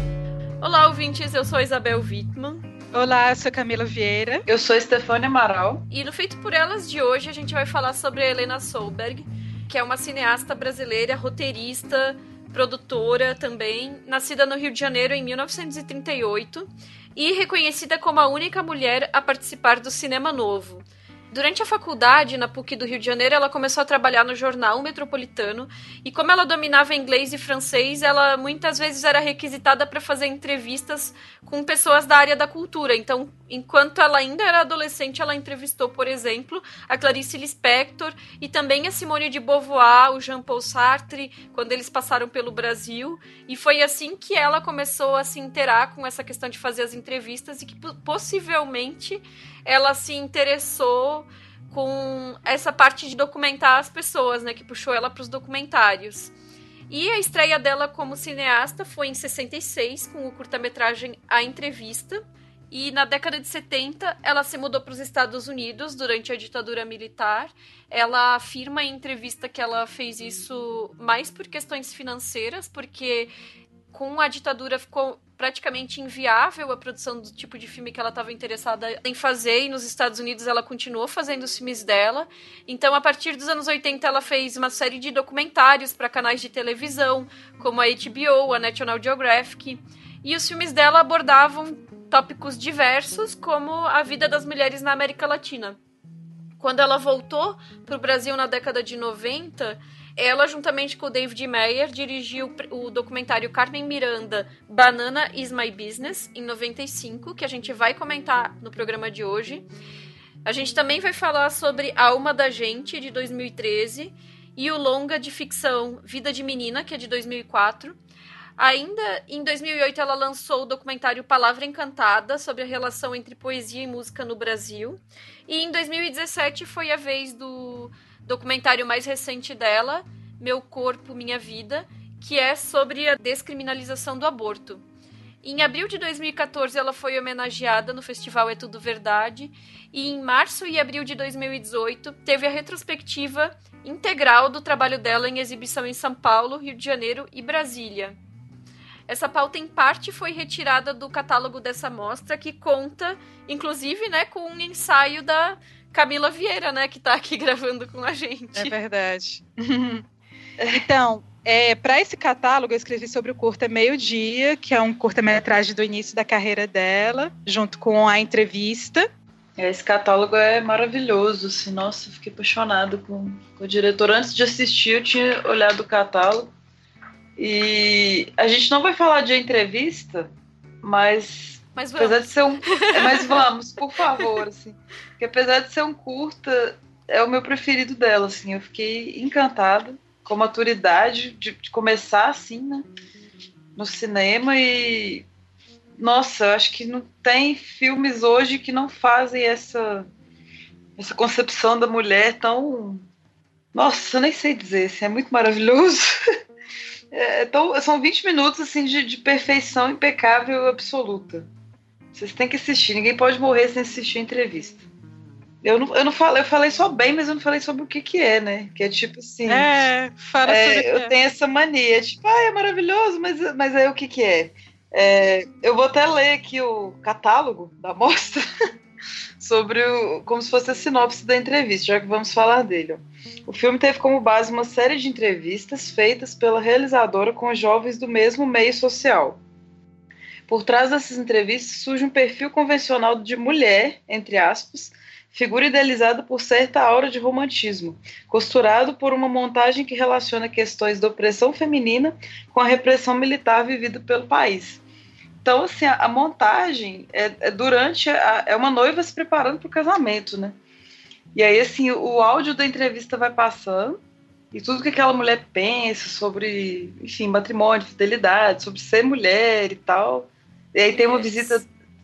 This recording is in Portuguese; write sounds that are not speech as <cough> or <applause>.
Olá, ouvintes, eu sou Isabel Wittmann. Olá, eu sou Camila Vieira. Eu sou Stefania Amaral. E no Feito por Elas de hoje a gente vai falar sobre a Helena Solberg, que é uma cineasta brasileira, roteirista, produtora também, nascida no Rio de Janeiro em 1938 e reconhecida como a única mulher a participar do Cinema Novo. Durante a faculdade, na PUC do Rio de Janeiro, ela começou a trabalhar no jornal metropolitano e, como ela dominava inglês e francês, ela muitas vezes era requisitada para fazer entrevistas com pessoas da área da cultura. Então, enquanto ela ainda era adolescente, ela entrevistou, por exemplo, a Clarice Lispector e também a Simone de Beauvoir, o Jean-Paul Sartre, quando eles passaram pelo Brasil. E foi assim que ela começou a se interar com essa questão de fazer as entrevistas e que possivelmente ela se interessou com essa parte de documentar as pessoas, né, que puxou ela para os documentários. E a estreia dela como cineasta foi em 66, com o curta-metragem A Entrevista. E na década de 70, ela se mudou para os Estados Unidos durante a ditadura militar. Ela afirma em entrevista que ela fez isso mais por questões financeiras, porque com a ditadura ficou praticamente inviável a produção do tipo de filme que ela estava interessada em fazer e nos Estados Unidos ela continuou fazendo os filmes dela. Então, a partir dos anos 80, ela fez uma série de documentários para canais de televisão, como a HBO, a National Geographic, e os filmes dela abordavam tópicos diversos, como a vida das mulheres na América Latina. Quando ela voltou para o Brasil na década de 90, ela, juntamente com o David Meyer, dirigiu o documentário Carmen Miranda, Banana is My Business, em 95, que a gente vai comentar no programa de hoje. A gente também vai falar sobre A Alma da Gente, de 2013, e o longa de ficção Vida de Menina, que é de 2004. Ainda em 2008, ela lançou o documentário Palavra Encantada, sobre a relação entre poesia e música no Brasil. E em 2017 foi a vez do documentário mais recente dela, Meu Corpo, Minha Vida, que é sobre a descriminalização do aborto. Em abril de 2014, ela foi homenageada no Festival É Tudo Verdade, e em março e abril de 2018 teve a retrospectiva integral do trabalho dela em exibição em São Paulo, Rio de Janeiro e Brasília. Essa pauta, em parte, foi retirada do catálogo dessa mostra, que conta, inclusive, né, com um ensaio da Camila Vieira, né, que está aqui <laughs> gravando com a gente. É verdade. então, é, para esse catálogo, eu escrevi sobre o curta Meio Dia, que é um curta-metragem do início da carreira dela, junto com a entrevista. Esse catálogo é maravilhoso, assim, nossa, fiquei apaixonado com, com o diretor. Antes de assistir, eu tinha olhado o catálogo. E a gente não vai falar de entrevista, mas mas vamos. Apesar de ser um. Mas vamos, por favor, assim. Porque apesar de ser um curta, é o meu preferido dela, assim. Eu fiquei encantada com a maturidade de, de começar assim, né? No cinema e. Nossa, acho que não tem filmes hoje que não fazem essa, essa concepção da mulher tão. Nossa, eu nem sei dizer, assim, é muito maravilhoso. <laughs> É, então, são 20 minutos assim, de, de perfeição impecável absoluta. Vocês têm que assistir. Ninguém pode morrer sem assistir a entrevista. Eu não, eu não falei, eu falei só bem, mas eu não falei sobre o que que é, né? Que é tipo assim. É, fala é, sobre Eu tenho essa mania, tipo, ah, é maravilhoso, mas, mas aí o que que é? é? Eu vou até ler aqui o catálogo da mostra <laughs> sobre o, como se fosse a sinopse da entrevista, já que vamos falar dele. O filme teve como base uma série de entrevistas feitas pela realizadora com jovens do mesmo meio social. Por trás dessas entrevistas surge um perfil convencional de mulher, entre aspas, figura idealizada por certa aura de romantismo, costurado por uma montagem que relaciona questões da opressão feminina com a repressão militar vivida pelo país. Então, assim, a, a montagem é, é durante a, é uma noiva se preparando para o casamento, né? E aí, assim, o áudio da entrevista vai passando e tudo que aquela mulher pensa sobre, enfim, matrimônio, fidelidade, sobre ser mulher e tal, e aí tem uma visita.